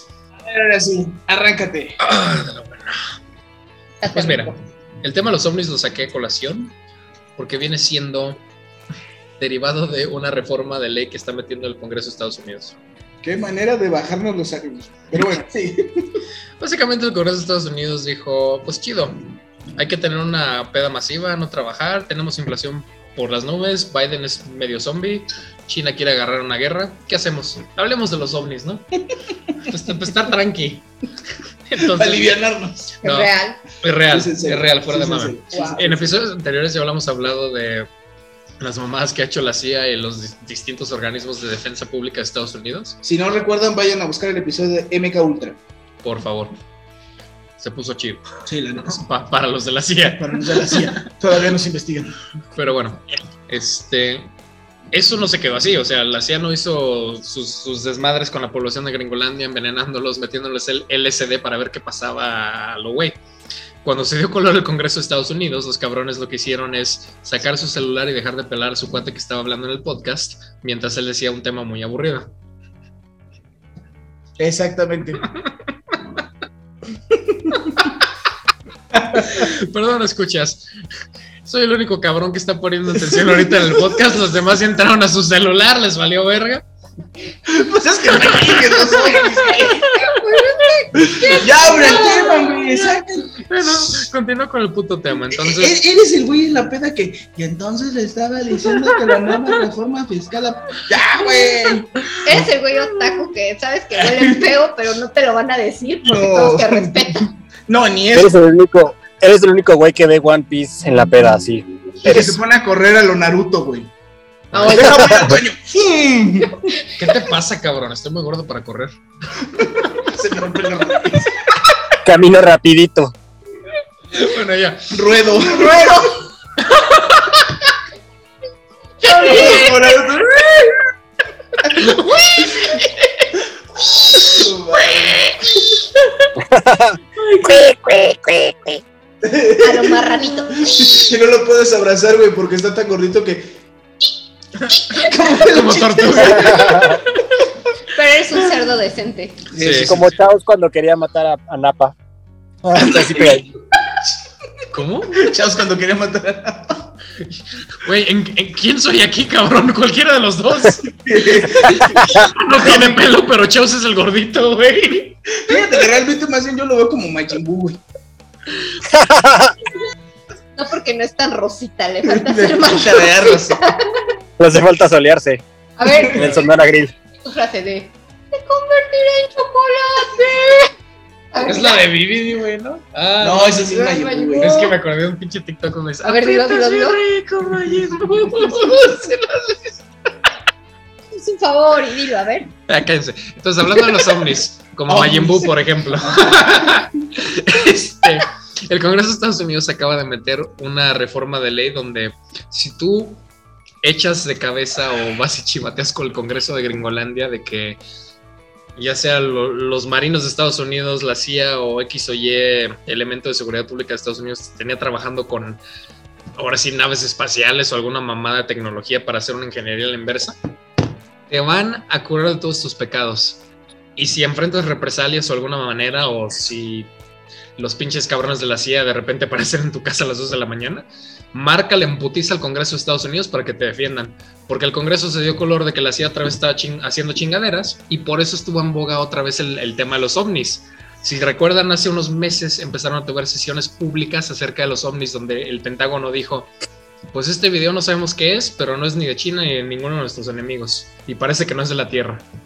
A ver, ahora sí, arráncate. Pues mira, el tema de los ovnis lo saqué a colación porque viene siendo derivado de una reforma de ley que está metiendo el Congreso de Estados Unidos. Qué manera de bajarnos los ánimos. Pero bueno, sí. Básicamente el Congreso de Estados Unidos dijo, pues chido, hay que tener una peda masiva, no trabajar, tenemos inflación por las nubes, Biden es medio zombie, China quiere agarrar una guerra, ¿qué hacemos? Hablemos de los ovnis, ¿no? Pues, pues, estar tranqui. Para Entonces, alivianarnos. no, Real. es real, Sí, sí, es sí. real, fuera Sí, de sí, mame. sí. Wow. En episodios anteriores ya hablamos hablado de las mamadas que ha hecho la CIA y los dis- distintos organismos de defensa pública de Estados Unidos. Si no recuerdan, vayan a buscar el episodio de MK Ultra. Por favor. Se puso chido. Sí, la neta. sí. Pa- para los de la CIA. Para no ser la CIA. Todavía nos investigan. Pero bueno, este. Eso no se quedó así, o sea, la CIA no hizo sus, sus desmadres con la población de Gringolandia, envenenándolos, metiéndoles el LSD para ver qué pasaba a lo güey. Cuando se dio color el Congreso de Estados Unidos, los cabrones lo que hicieron es sacar su celular y dejar de pelar a su cuate que estaba hablando en el podcast mientras él decía un tema muy aburrido. Exactamente. Perdón, escuchas. Soy el único cabrón que está poniendo atención ahorita en el podcast. Los demás entraron a su celular, les valió verga. Pues es que no que no soy. güey. Ya abre el tema, güey. Exacto. Bueno, continúo con el puto tema. Entonces. E- Eres el güey en la peda que. Y entonces le estaba diciendo que la nueva reforma fiscal. a- ¡Ya, güey! Eres el güey otaku que sabes que huele feo, pero no te lo van a decir porque No. todos te respetan. No, ni eso. Eres el único, eres el único güey que ve One Piece en la peda, así. Que se pone a correr a lo Naruto, güey. Ah, Pues oye, Deja voy al baño. ¡Fum! ¿Qué te pasa, cabrón? Estoy muy gordo para correr. Se me rompe la raíz. Camino rapidito. Bueno, ya. Ruedo. Ruedo. Por Naruto. A lo marranito. Y no lo puedes abrazar, güey, porque está tan gordito que. Como tortuga. Pero eres un cerdo decente. Sí, sí, Como Chaos cuando quería matar a, a Napa. Así que- ¿Cómo? Chavos, cuando quería matar a. Güey, ¿en, en quién soy aquí, cabrón? Cualquiera de los dos. Fíjate No tiene pelo, pero Chaos es el gordito, güey. que realmente más bien yo lo veo como Majin Buu, güey. No porque no es tan rosita, le falta De ser más. falta de arroz. Le hace falta solearse A ver, en el Sonora Grill. tu frase de te convertiré en chocolate. A ver, Es la de Vivi, güey, ¿no? Ah, No, ese sí es Ay, Majin Buu, Es güey. que me acordé de un pinche TikTok donde dice. A ver, dilo, dilo, dilo. rico, Majin Buu". Se las- es un favor y dilo, a ver. Ah, cállense. Entonces, hablando de los ovnis, como Ovnis. Majin Buu, por ejemplo. Este, el Congreso de Estados Unidos acaba de meter una reforma de ley donde si tú echas de cabeza o vas y chivateas con el Congreso de Gringolandia de que ya sea lo- los marinos de Estados Unidos, la CIA o X o Y elemento de seguridad pública de Estados Unidos tenía trabajando con ahora sí naves espaciales o alguna mamada de tecnología para hacer una ingeniería a la inversa, te van a curar de todos tus pecados. Y si enfrentas represalias o alguna manera o si los pinches cabrones de la CIA de repente aparecen en tu casa a las 2 de la mañana, márcale en putiza al Congreso de Estados Unidos para que te defiendan. Porque el Congreso se dio color de que la CIA otra vez estaba chin- haciendo chingaderas y por eso estuvo en boga otra vez el, el tema de los ovnis. Si recuerdan, hace unos meses empezaron a tener sesiones públicas acerca de los ovnis donde el Pentágono dijo, pues este video no sabemos qué es, pero no es ni de China ni de ninguno de nuestros enemigos. Y parece que no es de la Tierra.